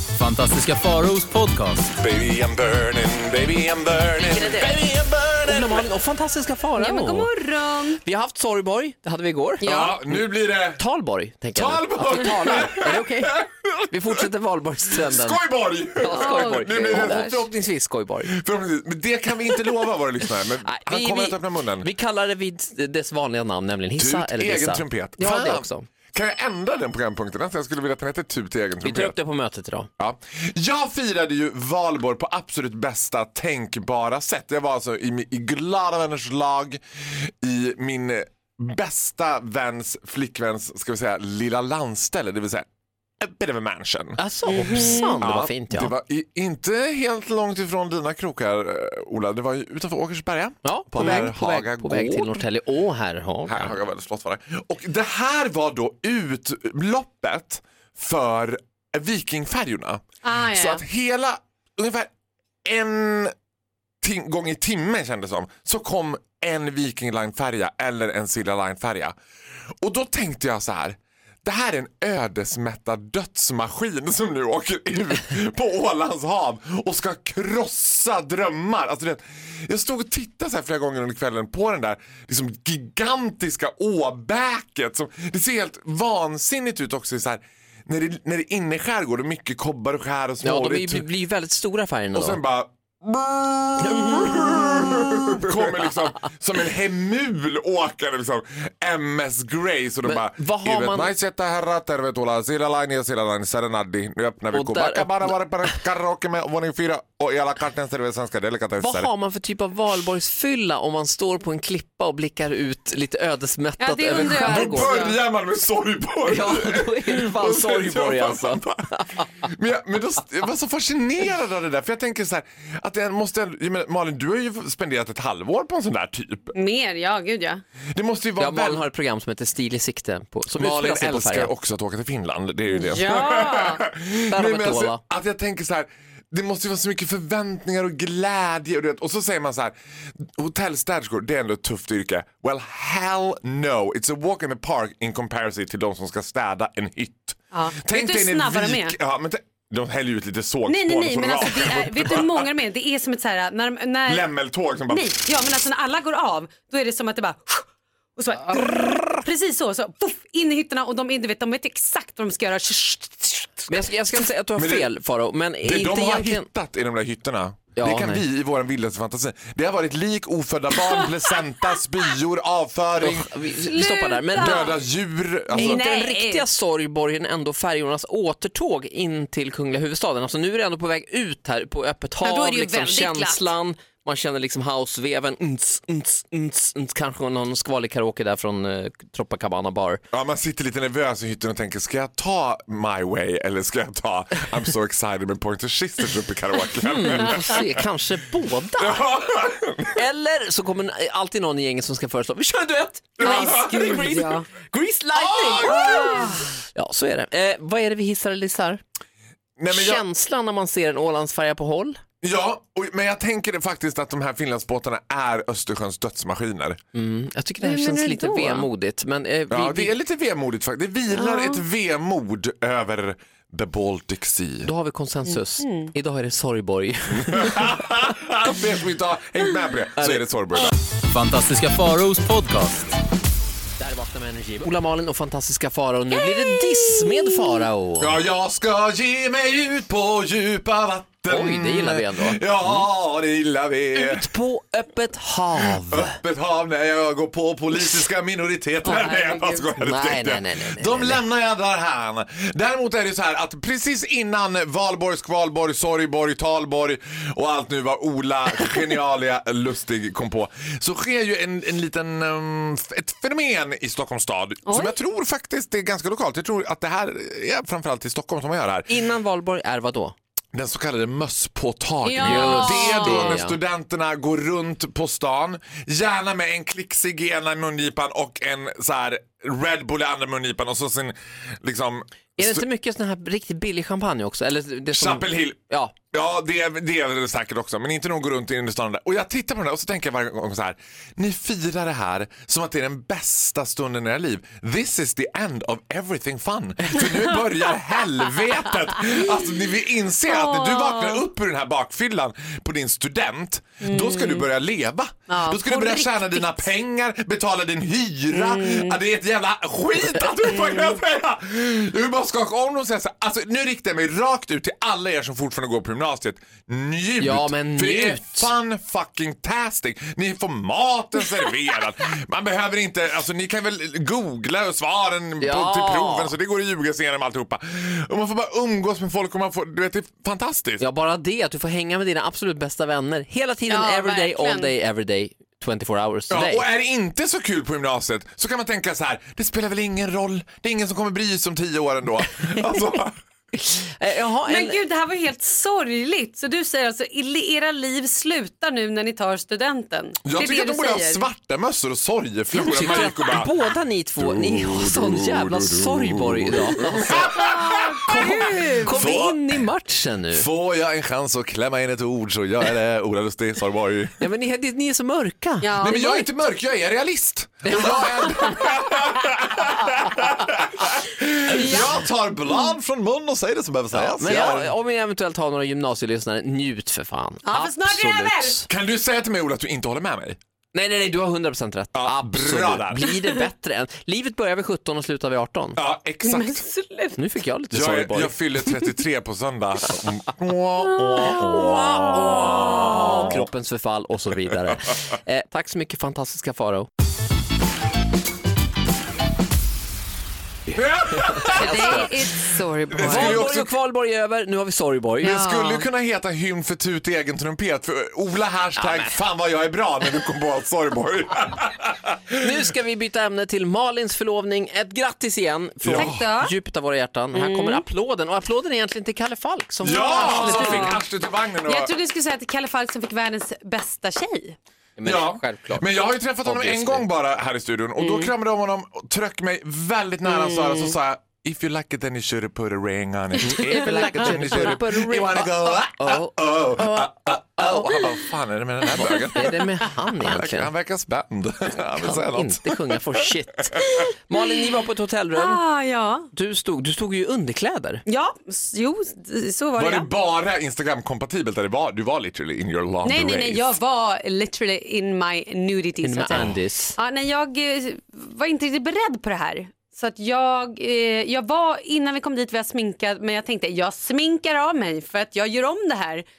Fantastiska Faraos podcast. Baby I'm burning, baby I'm burning, Vilken är det? baby I'm burning Ola Malin och fantastiska Faro. Ja, men god morgon! Vi har haft sorgborg, det hade vi igår. Ja, nu blir det Talborg, tänker jag. nu. Talborg! Att vi Alltså, talar. Är det okej? Vi fortsätter valborgstrenden. Skojborg! Ja, skojborg. Nu blir det- Och Förhoppningsvis skojborg. Förhoppningsvis. Men det kan vi inte lova våra lyssnare, men Nej, han vi- kommer vi- att öppna munnen. Vi kallar det vid dess vanliga namn, nämligen hissa Tut eller egen dissa. trumpet. Ja, Fan. det också. Kan jag ändra den programpunkten? Alltså, jag skulle vilja att den hette Tut i egen Vi tar upp trumpet. det på mötet idag. Ja. Jag firade ju valborg på absolut bästa tänkbara sätt. Jag var alltså i, mi- i glada vänners lag i min eh, bästa väns flickväns ska vi säga, lilla landställe, det vill säga a bit of a mansion. Alltså, hoppsan, det var fint ja. Det var i, inte helt långt ifrån dina krokar, eh, Ola. Det var ju utanför Åkersberga. Ja, på Där väg, på Haga väg, på väg till gård. Norrtälje. Åh, här har Här vi. har jag väl slått för det. Och det här var då utloppet för vikingfärjorna. Ah, Så ja. att hela, ungefär en tim- gång i timmen kändes det som, så kom en Viking Line-färja eller en Silja Line-färja. Och då tänkte jag så här, det här är en ödesmättad dödsmaskin som nu åker ut på Ålands hav och ska krossa drömmar. Alltså, du vet, jag stod och tittade så här flera gånger under kvällen på den där liksom, gigantiska åbäket. Som, det ser helt vansinnigt ut också. i Så här, när det, när det är inne i skärgården, mycket kobbar och skär och Ja, de småligt. är- blir ju väldigt stora färgerna typ- och då. sen bara... Kommer liksom som en hemul åkare liksom. MS Grace och de Men bara... vad har "Ivet man- Maisetta herra tervetuloa Silalaini Silalaini Serenadi. Nu öppnar vi Och Kuba. där Kan bara vara på karaoke med våning fyra och i alla kartens serverar svenska Vad delikatesser. har man för typ av valborgsfylla om man står på en klippa och blickar ut lite ödesmättat Ja, det över undrar jag. Då skärgården? börjar man med sorgborg. Ja, då är det fan Och sen sorgborg jobbar alltså. man bara. Men, jag, men då, jag var så fascinerad av det där, för jag tänker så här, att jag måste, ändå- jag menar, Malin du har ju spenderat ett halvår på en sån där typ. Mer, ja gud ja. Det måste ju vara Ja, Malin väl- har ett program som heter Stil i sikte, på, som Malin utspelar sig på älskar färjan. också att åka till Finland, det är ju det. Ja! har vi men ett alltså, Åla. att jag tänker så här, det måste ju vara så mycket förväntningar och glädje. Och, du vet, och så säger man så här, hotellstäderskor, det är ändå ett tufft yrke. Well, hell no. It's a walk in the park in comparison till de som ska städa en hytt. Ja. Vet du hur en snabba de är? Ja, men t- de häller ut lite sågspån Nej, nej, nej, som men alltså rakar det är, upp. vet du hur många de är? Det är som ett så här, när, de- när, Lämmeltåg som bara... nej, ja men alltså när alla går av, då är det som att det bara Och så bara, Ah. precis så, så puff, in i hytterna och de, är- du vet, de vet exakt vad de ska göra. Men jag ska, jag ska inte säga att du har Men det- fel Faro, men Det inte de har egentligen... hittat i de där hytterna, Ja, det kan nej. vi i vår vildaste fantasi. Det har varit lik, ofödda barn, placenta, spyor, avföring, Usch, vi, vi stoppar där. Men Sluta! döda djur. Alltså, Är inte den Nej. riktiga sorgborgen ändå färjornas återtåg in till kungliga huvudstaden? Alltså nu är det ändå på väg ut här på öppet Ja, då är hav, det ju liksom väldigt glatt. känslan, man känner liksom houseveven, nts, nts, nts, nts. kanske någon skvalig karaoke där från eh, Copacabana bar. ja, man sitter lite nervös i hytten och tänker, ska jag ta My Way eller ska jag ta I'm so excited med Pointer Sisters uppe i karaoken? Vi får se, kanske båda. Eller så kommer alltid någon i gänget som ska föreslå, vi kör en duett! Ja, Ah, Grease, gud, Grease- ja. Grease Lightning! Ah! Ja, så är det. Eh, vad är det vi hissar eller dissar? Nej, men jag, Känslan när man ser en Ålandsfärja på håll? ja, och, men jag tänker det faktiskt att de här Finlandsbåtarna är Östersjöns dödsmaskiner. Mm, Jag tycker det här Hur menar känns du lite då? vemodigt. Men, eh, vi, Ja, det vi, är lite vemodigt faktiskt. Det vilar ett vemod över the Baltic Sea. Då har vi konsensus. Mm. Idag är det sorgborg. För er Alltså, som inte har hängt med på det så är det sorgborg. Fantastiska Faraos podcast. Där vaknar med energi. Ola Malin och fantastiska Farao. Nu blir det diss med Farao. Ja, jag ska ge mig ut på djupa vatten. Oj, det gillar vi ändå. Mm. Ja, det gillar vi. Ut på öppet hav. Öppet hav när jag går på politiska minoriteter. nej, jag bara skojar. Nej, nej, nej, nej, nej, De nej. lämnar jag där här. Däremot är det så här att precis innan Valborg, Skvalborg, Sorgborg, Talborg och allt nu vad Ola genialia Lustig kom på så sker ju en, en liten, um, f- ett fenomen i Stockholms stad som jag tror faktiskt är ganska lokalt. Jag tror att det här är framförallt i Stockholm som man gör det här. Innan valborg är vad då? Den så kallade mösspåtagningen. Ja. Det är då Det, när ja. studenterna går runt på stan, gärna med en klick cigg i ena mungipan och en så här Red Bull i andra mungipan och så sin liksom... Är det stu- inte mycket sån här riktigt billig champagne också? Eller det som... Chapel Hill. Ja. Ja, det, är- det är det säkert också, men inte någon går runt i innerstan där. Och jag tittar på den där och så tänker jag varje gång så här. Ni firar det här som att det är den bästa stunden i era liv. This is the end of everything fun. För nu börjar helvetet. Alltså, ni vill inse att när du vaknar upp ur den här bakfyllan på din student, då ska du börja leva. då ska du på börja tjäna riktigt. dina pengar, betala din hyra. Mm. Ja, det är ett jävla skit att du får jag säga. Jag vill bara skaka om dem och säga så här. Alltså, nu riktar jag mig rakt ut till alla er som fortfarande går på gymnasiet. Njut! Ja, men För det är njut. fun fucking tastic. Ni får maten serverad. Man behöver inte, alltså ni kan väl googla och svaren Ja. på, till proven så det går att ljuga sig igenom alltihopa. Och man får bara umgås med folk och man får, du vet det är fantastiskt. ja, bara det att du får hänga med dina absolut bästa vänner hela tiden, Ja, every day, all verkligen. day, every day, 24 hours a Ja, day. och eh, är det inte så kul på gymnasiet så kan man tänka så här, det spelar väl ingen roll, det är ingen som kommer bry sig om tio år ändå. Alltså, Eh, jaha, en- Men gud, det här var ju helt sorgligt. Så du säger alltså, i- era liv slutar nu när ni tar studenten? Jag det är tycker det att de du borde ha säger. svarta mössor och sorgeflor. Jag när man tycker gick och att bara, båda ni två, ni har sån jävla sorgborg idag. Alltså, Kom Så- in i matchen nu. Får jag en chans att klämma in ett ord så gör jag det. Ola Lustig, Sorgborg. Ja, men ni, ni är så mörka. Ja. Nej men jag är inte mörk, jag är realist. Och Jag, är... jag tar blad från mun och säger det som behöver sägas. Men Jag- ja, om vi eventuellt har några gymnasielyssnare, njut för fan. Ja, för snart är det Absolut. över. Kan du säga till mig Ola att du inte håller med mig? Nej, nej, nej, du har 100% rätt. Ja, Absolut. bra där. Blir det bättre än... Livet börjar vid 17 och slutar vid 18. Ja, Men exakt. sluta. Nu fick jag lite Jag, är- sorgborg. jag fyller 33 på söndag. Mm. Åh, åh, åh. Ja, Kroppens förfall och så vidare. eh, tack så mycket fantastiska Farao. Today it's sorgborg. Det skulle ju Valborg också och kvalborg är över, nu har vi sorgborg. Det skulle ju kunna heta hymn för tut i egen trumpet för Ola hashtag fan vad jag är bra när du kom på Sorgborg. Nu ska vi byta ämne till Malins förlovning. Ett grattis igen från Tack då. djupet av våra hjärtan. Här kommer applåden och applåden är egentligen till Kalle Falk som Mm. ja, Arslet som ut. fick arslet ur vagnen. Och... Jag trodde du skulle säga att Kalle Falk som fick världens bästa tjej. Men ja. självklart. Men jag har ju träffat honom en Obviously. Mm. gång bara här i studion och då kramade jag om honom och tryckte mig väldigt nära hans öra så sa jag If you like it then you should put a ring on it. Mm. If you like it then you should Put a ring You wanna go Oh. oh, oh, oh, oh. Och han bara, fan är det med den här bögen? Vad är det med han Han verkar- Han egentligen? verkar spänd. Han vill säga Kan något. inte sjunga for shit. Malin, ni var på ett hotellrum. Ah, ja. Du stod, du stod ju i underkläder. Ja, s- jo, s- så var, Var det. det ja. bara Instagram-kompatibelt? eller var- Du var literally in your lingerie. Nej, nej, nej, jag var literally in my nudity. In så my att säga. undies. Ja, nej, jag eh, var inte riktigt beredd på det här. Så att jag, eh, jag var, innan vi kom dit var jag sminkad, men jag tänkte jag sminkar av mig för att jag gör om det här.